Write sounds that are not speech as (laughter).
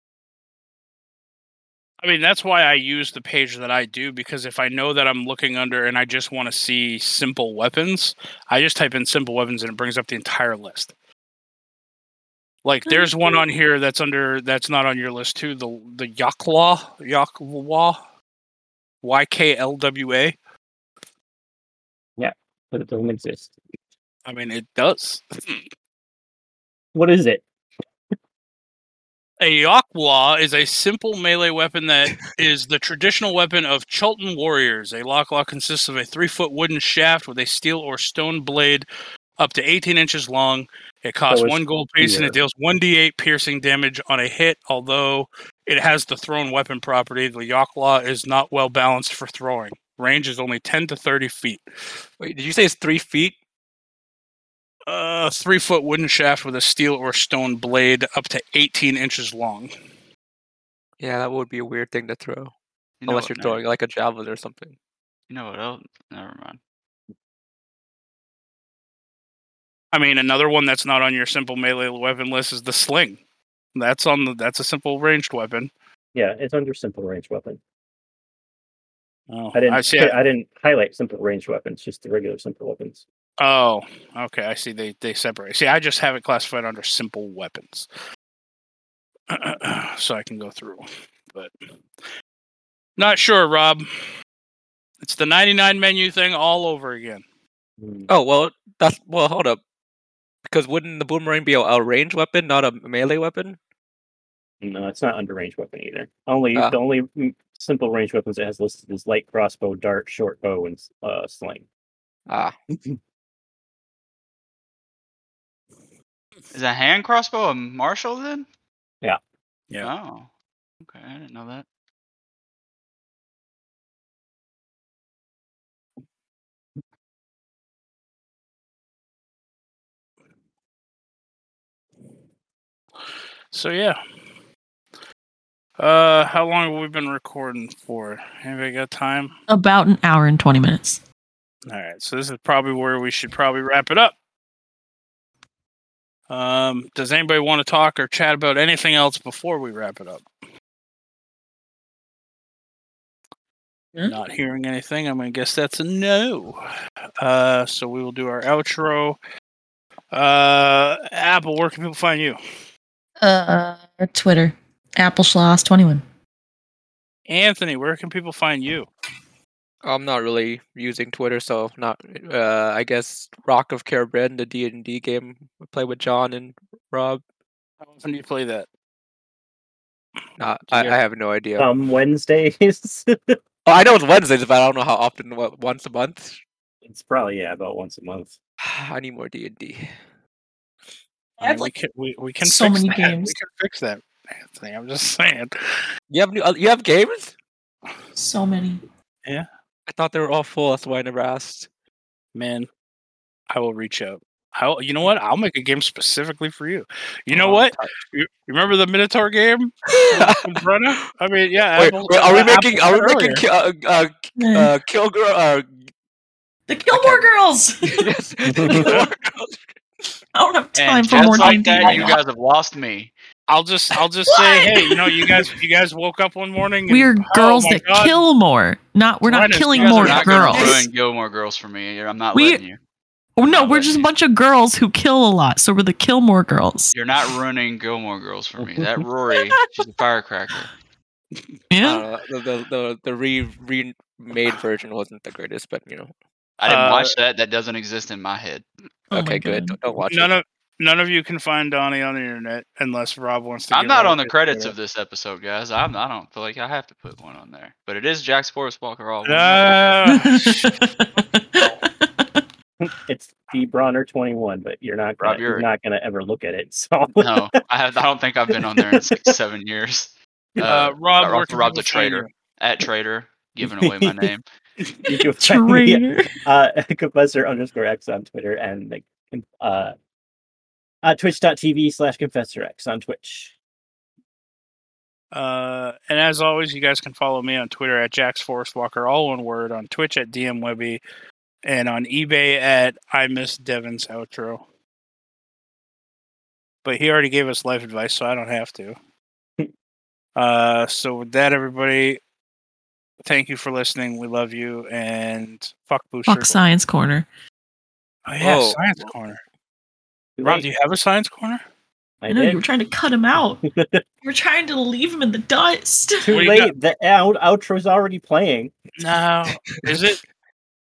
I mean, that's why I use the page that I do because if I know that I'm looking under and I just want to see simple weapons, I just type in simple weapons and it brings up the entire list. Like there's one on here that's under that's not on your list too. The the Yklwa Yklwa Y K L W A. Yeah, but it doesn't exist. I mean, it does. What is it? A Yklwa is a simple melee weapon that is the traditional weapon of Chultan warriors. A Yklwa consists of a three foot wooden shaft with a steel or stone blade up to 18 inches long. It costs it's one gold piece and it deals 1d8 piercing damage on a hit, although it has the thrown weapon property. The Yklwa is not well balanced for throwing. Range is only 10 to 30 feet. Wait, did you say it's three feet? Uh, three foot wooden shaft with a steel or stone blade up to 18 inches long. Yeah, that would be a weird thing to throw. You know Unless what- you're no, throwing like a javelin or something. You know what else? Never mind. I mean, another one that's not on your simple melee weapon list is the sling. That's on the that's a simple ranged weapon. Yeah, it's under simple ranged weapon. Oh, I didn't. I see. I, didn't highlight simple ranged weapons, just the regular simple weapons. Oh, okay. I see. They they separate. See, I just have it classified under simple weapons, (clears throat) so I can go through. But not sure, Rob. It's the ninety nine menu thing all over again. Oh well, that's well. Hold up, because wouldn't the boomerang be a, a range weapon, not a melee weapon? No, it's not under range weapon either. Only Ah. the only mm, simple range weapons it has listed is light crossbow, dart, short bow, and uh, sling. Ah, Is a hand crossbow a martial then? Yeah. Yeah. Oh. Okay, I didn't know that. So yeah. Uh, how long have we been recording for? Anybody got time? About an hour and 20 minutes. All right, so this is probably where we should probably wrap it up. Um, does anybody want to talk or chat about anything else before we wrap it up? Hmm? Not hearing anything. I'm gonna guess that's a no. Uh, so we will do our outro. Uh, Apple, where can people find you? Uh, Twitter, Apple Schloss 21. Anthony, where can people find you? I'm not really using Twitter, so not. Uh, I guess Rock of Caribbean, the D and D game we play with John and Rob. How often do you play that? Not, I, I have no idea. Um, Wednesdays. (laughs) oh, I know it's Wednesdays, but I don't know how often. What, once a month? it's probably yeah, about once a month. (sighs) I need more D and D. I I mean, we can we, we can so fix many that. games. We can fix that, Anthony. I'm just saying. You have new. uh, You have games? So many. Yeah, I thought they were all full. That's why I never asked. man, I will reach out. I'll, you know what? I'll make a game specifically for you. You know Oh, what? You, you remember the Minotaur game, (laughs) Brenna? I mean, yeah. Wait, wait, are we uh, making? Are we said making? earlier. Ki- uh, uh, Eh. uh, kill girl? Uh, the Gilmore Girls! (laughs) (laughs) yes. (laughs) I don't have time And for more like D&D that, right you guys have lost me. I'll just, I'll just say, hey, you know, you guys, you guys woke up one morning. We're girls oh that God, kill more. Not we're not Brenna's killing You guys You are more are not not gonna going to girls. ruin Gilmore Girls for me. I'm not We- letting you. Oh no, we're letting just a you. bunch of girls who kill a lot, so we're the Killmore girls. You're not ruining Gilmore Girls for me. That Rory, she's a firecracker. Yeah. Uh, the the the, the re remade version wasn't the greatest, but you know. I didn't Uh, watch that. That doesn't exist in my head. Oh my okay, good. Don't, don't watch None it. of none of you can find Donnie on the internet unless Rob wants to. I'm give not on the credits Twitter. of this episode, guys. I'm. I don't feel like I have to put one on there. But it is Jax Forest Walker all. one word. Uh, (laughs) it's the Brauner 21, but you're not gonna, you're- you're not gonna ever look at it. So (laughs) no, I have. I don't think I've been on there in six, seven years. (laughs) uh, Uh, Rob, Rob- where can Rob's a people find traitor. At trader, giving away my name. You can (laughs) find me uh, (laughs) Confessor underscore X on Twitter and like, uh, uh, twitch.tv slash Confessor X on Twitch. Uh, and as always, you guys can follow me on Twitter at Jax Forest Walker, all one word, on Twitch at DM Webby, and on eBay at I Miss Devin's Outro. But he already gave us life advice, so I don't have to. (laughs) uh, so with that, everybody, thank you for listening. We love you, and fuck Booster. Fuck Science Corner. Oh yeah, Whoa. Science Corner. Too Rob, do you have a Science Corner? I I know did. you were trying to cut him out. (laughs) you were trying to leave him in the dust. Too What do you late. The out- outro's already playing. No. Is it?